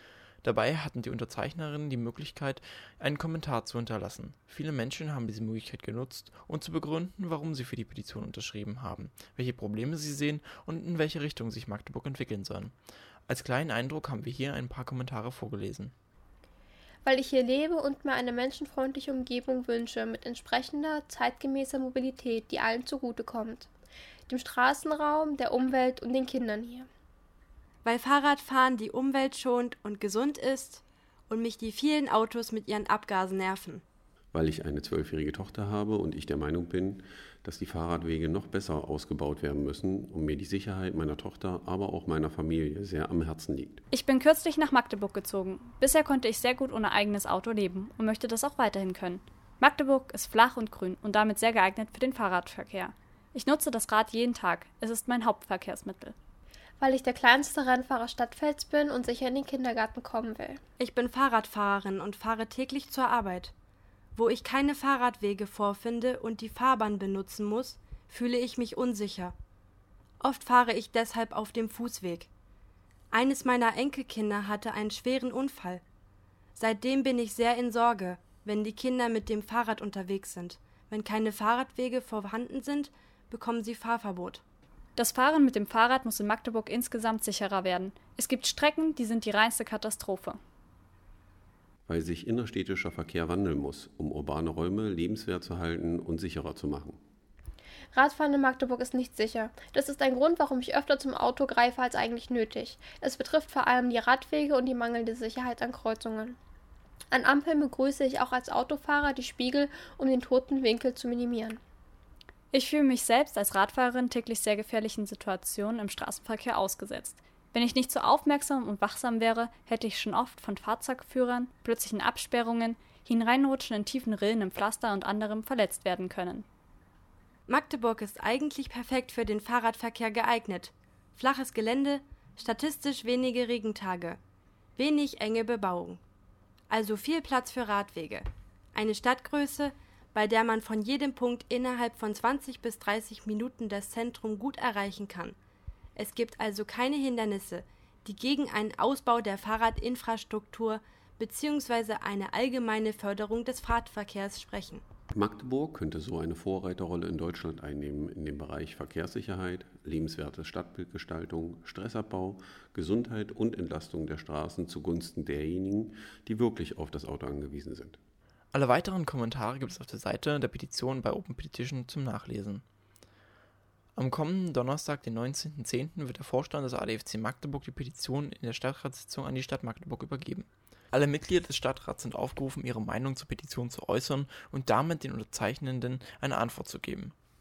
Dabei hatten die Unterzeichnerinnen die Möglichkeit, einen Kommentar zu hinterlassen. Viele Menschen haben diese Möglichkeit genutzt, um zu begründen, warum sie für die Petition unterschrieben haben, welche Probleme sie sehen und in welche Richtung sich Magdeburg entwickeln soll. Als kleinen Eindruck haben wir hier ein paar Kommentare vorgelesen. Weil ich hier lebe und mir eine menschenfreundliche Umgebung wünsche, mit entsprechender, zeitgemäßer Mobilität, die allen zugutekommt. Dem Straßenraum, der Umwelt und den Kindern hier. Weil Fahrradfahren die Umwelt schont und gesund ist und mich die vielen Autos mit ihren Abgasen nerven weil ich eine zwölfjährige Tochter habe und ich der Meinung bin, dass die Fahrradwege noch besser ausgebaut werden müssen und mir die Sicherheit meiner Tochter, aber auch meiner Familie sehr am Herzen liegt. Ich bin kürzlich nach Magdeburg gezogen. Bisher konnte ich sehr gut ohne eigenes Auto leben und möchte das auch weiterhin können. Magdeburg ist flach und grün und damit sehr geeignet für den Fahrradverkehr. Ich nutze das Rad jeden Tag. Es ist mein Hauptverkehrsmittel weil ich der kleinste Rennfahrer Stadtfelds bin und sicher in den Kindergarten kommen will. Ich bin Fahrradfahrerin und fahre täglich zur Arbeit. Wo ich keine Fahrradwege vorfinde und die Fahrbahn benutzen muss, fühle ich mich unsicher. Oft fahre ich deshalb auf dem Fußweg. Eines meiner Enkelkinder hatte einen schweren Unfall. Seitdem bin ich sehr in Sorge, wenn die Kinder mit dem Fahrrad unterwegs sind. Wenn keine Fahrradwege vorhanden sind, bekommen sie Fahrverbot. Das Fahren mit dem Fahrrad muss in Magdeburg insgesamt sicherer werden. Es gibt Strecken, die sind die reinste Katastrophe weil sich innerstädtischer Verkehr wandeln muss, um urbane Räume lebenswert zu halten und sicherer zu machen. Radfahren in Magdeburg ist nicht sicher. Das ist ein Grund, warum ich öfter zum Auto greife als eigentlich nötig. Es betrifft vor allem die Radwege und die mangelnde Sicherheit an Kreuzungen. An Ampeln begrüße ich auch als Autofahrer die Spiegel, um den toten Winkel zu minimieren. Ich fühle mich selbst als Radfahrerin täglich sehr gefährlichen Situationen im Straßenverkehr ausgesetzt. Wenn ich nicht so aufmerksam und wachsam wäre, hätte ich schon oft von Fahrzeugführern, plötzlichen Absperrungen, hineinrutschen in tiefen Rillen im Pflaster und anderem verletzt werden können. Magdeburg ist eigentlich perfekt für den Fahrradverkehr geeignet. Flaches Gelände, statistisch wenige Regentage, wenig enge Bebauung. Also viel Platz für Radwege. Eine Stadtgröße, bei der man von jedem Punkt innerhalb von 20 bis 30 Minuten das Zentrum gut erreichen kann – es gibt also keine Hindernisse, die gegen einen Ausbau der Fahrradinfrastruktur bzw. eine allgemeine Förderung des Fahrradverkehrs sprechen. Magdeburg könnte so eine Vorreiterrolle in Deutschland einnehmen in dem Bereich Verkehrssicherheit, lebenswerte Stadtbildgestaltung, Stressabbau, Gesundheit und Entlastung der Straßen zugunsten derjenigen, die wirklich auf das Auto angewiesen sind. Alle weiteren Kommentare gibt es auf der Seite der Petition bei Open Petition zum Nachlesen. Am kommenden Donnerstag, den 19.10., wird der Vorstand des ADFC Magdeburg die Petition in der Stadtratssitzung an die Stadt Magdeburg übergeben. Alle Mitglieder des Stadtrats sind aufgerufen, ihre Meinung zur Petition zu äußern und damit den Unterzeichnenden eine Antwort zu geben.